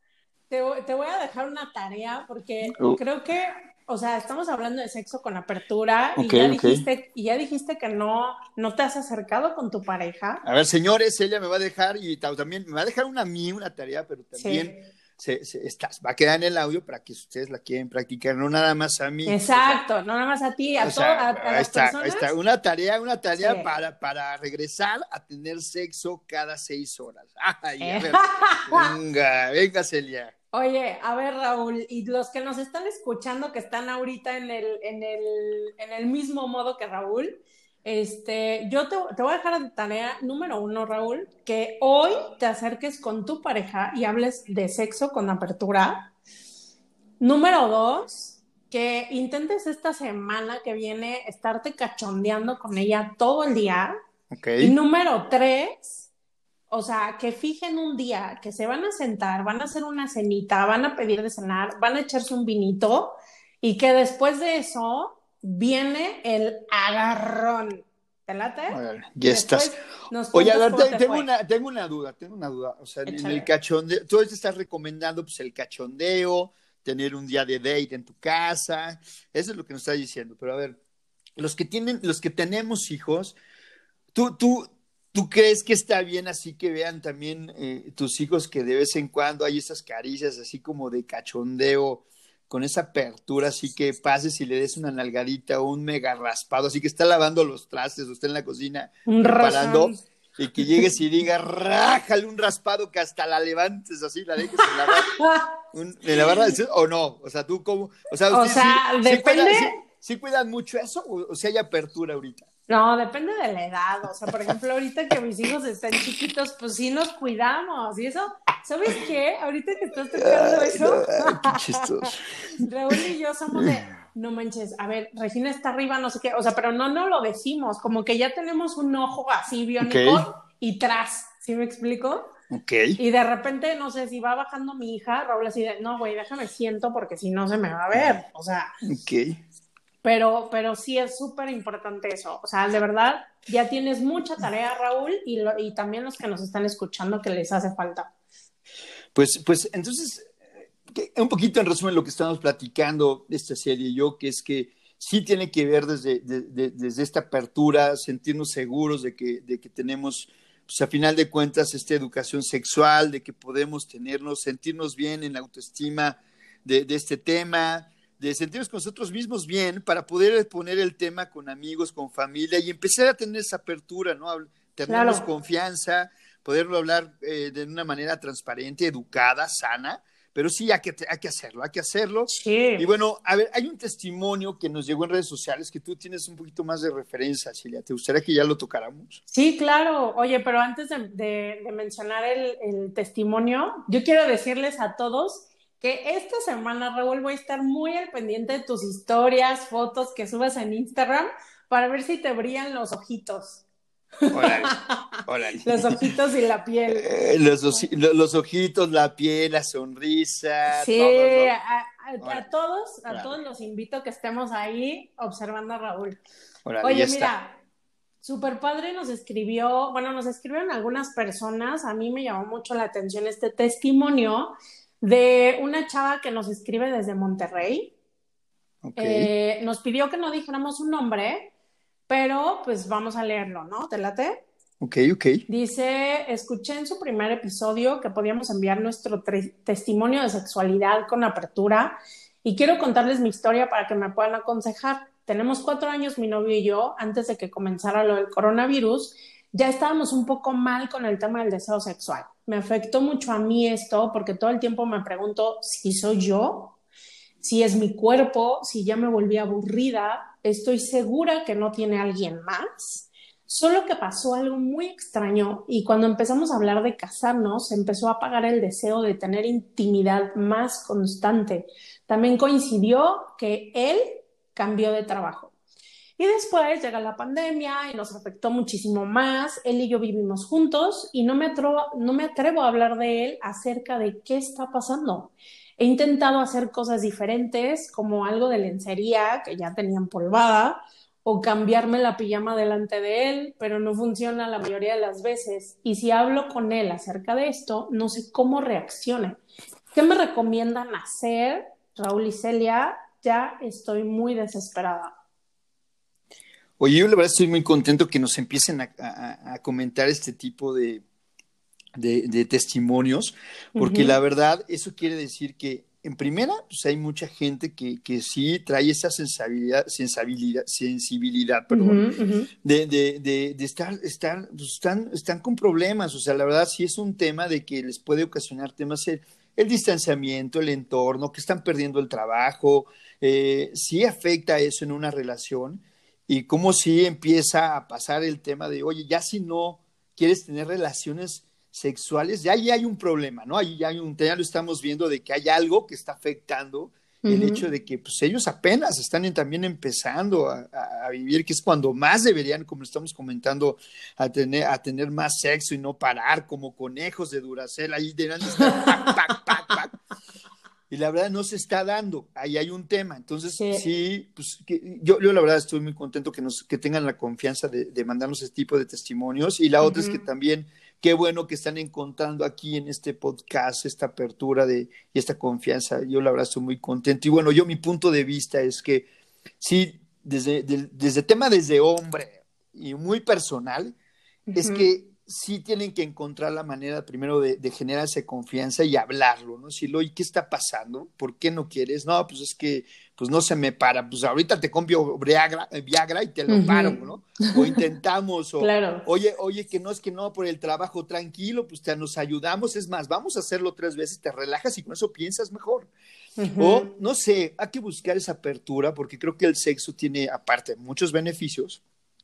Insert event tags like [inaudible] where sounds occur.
te, voy a dejar una tarea porque oh. creo que, o sea, estamos hablando de sexo con apertura y, ya dijiste, y ya dijiste que no, no te has acercado con tu pareja. A ver, señores, ella me va a dejar y también me va a dejar una mí, una tarea, pero también... Se, va a quedar en el audio para que ustedes la quieren practicar, no nada más a mí. Exacto, no nada más a ti, a, todas las personas. está, una tarea, una tarea para, para regresar a tener sexo cada seis horas. [laughs] Ay, a ver, venga, venga Celia. Oye, a ver, Raúl, y los que nos están escuchando, que están ahorita en el, en el, en el mismo modo que Raúl, este, yo te, te, voy a dejar de tarea número uno, Raúl, que hoy te acerques con tu pareja y hables de sexo con apertura. Número dos, que intentes esta semana que viene estarte cachondeando con ella todo el día. Okay. Y número tres, o sea, que fijen un día que se van a sentar, van a hacer una cenita, van a pedir de cenar, van a echarse un vinito y que después de eso viene el agarrón. ¿Te late? ya estás. Oye, a ver, tengo una, tengo una duda, tengo una duda. O sea, en el cachondeo, tú te estás recomendando pues el cachondeo, tener un día de date en tu casa, eso es lo que nos estás diciendo. Pero a ver, los que tienen, los que tenemos hijos, tú, tú, ¿Tú crees que está bien así que vean también eh, tus hijos que de vez en cuando hay esas caricias así como de cachondeo, con esa apertura, así que pases y le des una nalgadita o un mega raspado, así que está lavando los trastes, usted en la cocina preparando, y que llegues y digas, rájale un raspado que hasta la levantes así, la dejes en la barra. [laughs] ¿En la barra o no? O sea, tú cómo. O sea, o sea depende. Sí, cuidan, mucho eso o, si hay apertura ahorita? No, depende de la edad. O sea, por ejemplo, ahorita que mis hijos están chiquitos, pues sí nos cuidamos. Y eso, ¿sabes qué? Ahorita que estás tocando eso. [laughs] Raúl y yo somos de no manches, a ver, Regina está arriba, no sé qué, o sea, pero no, no lo decimos, como que ya tenemos un ojo así biónico y tras, ¿sí me explico? Ok. Y de repente, no sé, si va bajando mi hija, Raúl así de, no, güey, déjame siento porque si no se me va a ver, o sea. Ok. Pero, pero sí es súper importante eso, o sea, de verdad, ya tienes mucha tarea, Raúl, y, y también los que nos están escuchando que les hace falta. Pues, pues, entonces, un poquito en resumen lo que estamos platicando de esta serie yo, que es que sí tiene que ver desde, desde esta apertura, sentirnos seguros de que, de que tenemos, pues a final de cuentas, esta educación sexual, de que podemos tenernos, sentirnos bien en la autoestima de, este tema, de sentirnos con nosotros mismos bien para poder poner el tema con amigos, con familia y empezar a tener esa apertura, ¿no? Tenernos confianza, poderlo hablar eh, de una manera transparente, educada, sana pero sí hay que, hay que hacerlo, hay que hacerlo. Sí. Y bueno, a ver, hay un testimonio que nos llegó en redes sociales que tú tienes un poquito más de referencia, Silvia. ¿Te gustaría que ya lo tocáramos? Sí, claro. Oye, pero antes de, mencionar el, el, testimonio, yo quiero decirles a todos que esta semana, Raúl, voy a estar muy al pendiente de tus historias, fotos que subas en Instagram para ver si te brillan los ojitos. [laughs] Los ojitos y la piel. Eh, los, ojitos, la piel, la sonrisa. Sí, a, todos, a todos los invito a que estemos ahí observando a Raúl. Oye, mira, super padre nos escribió, bueno, nos escribieron algunas personas, a mí me llamó mucho la atención este testimonio de una chava que nos escribe desde Monterrey. Eh, nos pidió que no dijéramos su nombre, pero pues vamos a leerlo, ¿no? ¿Te late? Ok, ok. Dice, escuché en su primer episodio que podíamos enviar nuestro testimonio de sexualidad con apertura y quiero contarles mi historia para que me puedan aconsejar. Tenemos cuatro años, mi novio y yo, antes de que comenzara lo del coronavirus, ya estábamos un poco mal con el tema del deseo sexual. Me afectó mucho a mí esto porque todo el tiempo me pregunto si soy yo, si es mi cuerpo, si ya me volví aburrida, estoy segura que no tiene alguien más. Solo que pasó algo muy extraño y cuando empezamos a hablar de casarnos, empezó a apagar el deseo de tener intimidad más constante. También coincidió que él cambió de trabajo. Y después llega la pandemia y nos afectó muchísimo más. Él y yo vivimos juntos y no me, atrevo, no me atrevo a hablar de él acerca de qué está pasando. He intentado hacer cosas diferentes, como algo de lencería que ya tenía empolvada, o cambiarme la pijama delante de él, pero no funciona la mayoría de las veces. Y si hablo con él acerca de esto, no sé cómo reaccione. ¿Qué me recomiendan hacer, Raúl y Celia? Ya estoy muy desesperada. Oye, yo la verdad estoy muy contento que nos empiecen a comentar este tipo de, de, testimonios, porque la verdad eso quiere decir que en primera, pues hay mucha gente que, que sí trae esa sensibilidad, sensibilidad, sensibilidad perdón, De, de, de, estar, estar pues están, están con problemas. O sea, la verdad sí es un tema de que les puede ocasionar temas el, el distanciamiento, el entorno, que están perdiendo el trabajo, eh, sí afecta eso en una relación y como si empieza a pasar el tema de, oye, ya si no quieres tener relaciones sexuales, ya ahí hay un problema, ¿no? Ahí ya, hay un, ya lo estamos viendo de que hay algo que está afectando el hecho de que pues, ellos apenas están también empezando a, vivir, que es cuando más deberían, como estamos comentando, a tener, a tener más sexo y no parar como conejos de Duracel, ahí deberían estar [laughs] Y la verdad no se está dando, ahí hay un tema. Entonces, sí, pues yo, yo la verdad estoy muy contento que, nos, que tengan la confianza de, de mandarnos este tipo de testimonios. Y la otra es que también qué bueno que están encontrando aquí en este podcast esta apertura de, y esta confianza. Yo la verdad estoy muy contento. Y bueno, yo mi punto de vista es que sí, desde, desde tema desde hombre y muy personal, es que sí tienen que encontrar la manera primero de, de generarse confianza y hablarlo, ¿no? Decirlo, ¿y qué está pasando? ¿Por qué no quieres? No, pues es que pues no se me para, pues ahorita te compro Viagra, Viagra y te lo paro, ¿no? O intentamos, o oye, oye, que no es que no, por el trabajo tranquilo, pues te nos ayudamos, es más, vamos a hacerlo tres veces, te relajas y con eso piensas mejor. O, no sé, hay que buscar esa apertura porque creo que el sexo tiene, aparte, muchos beneficios,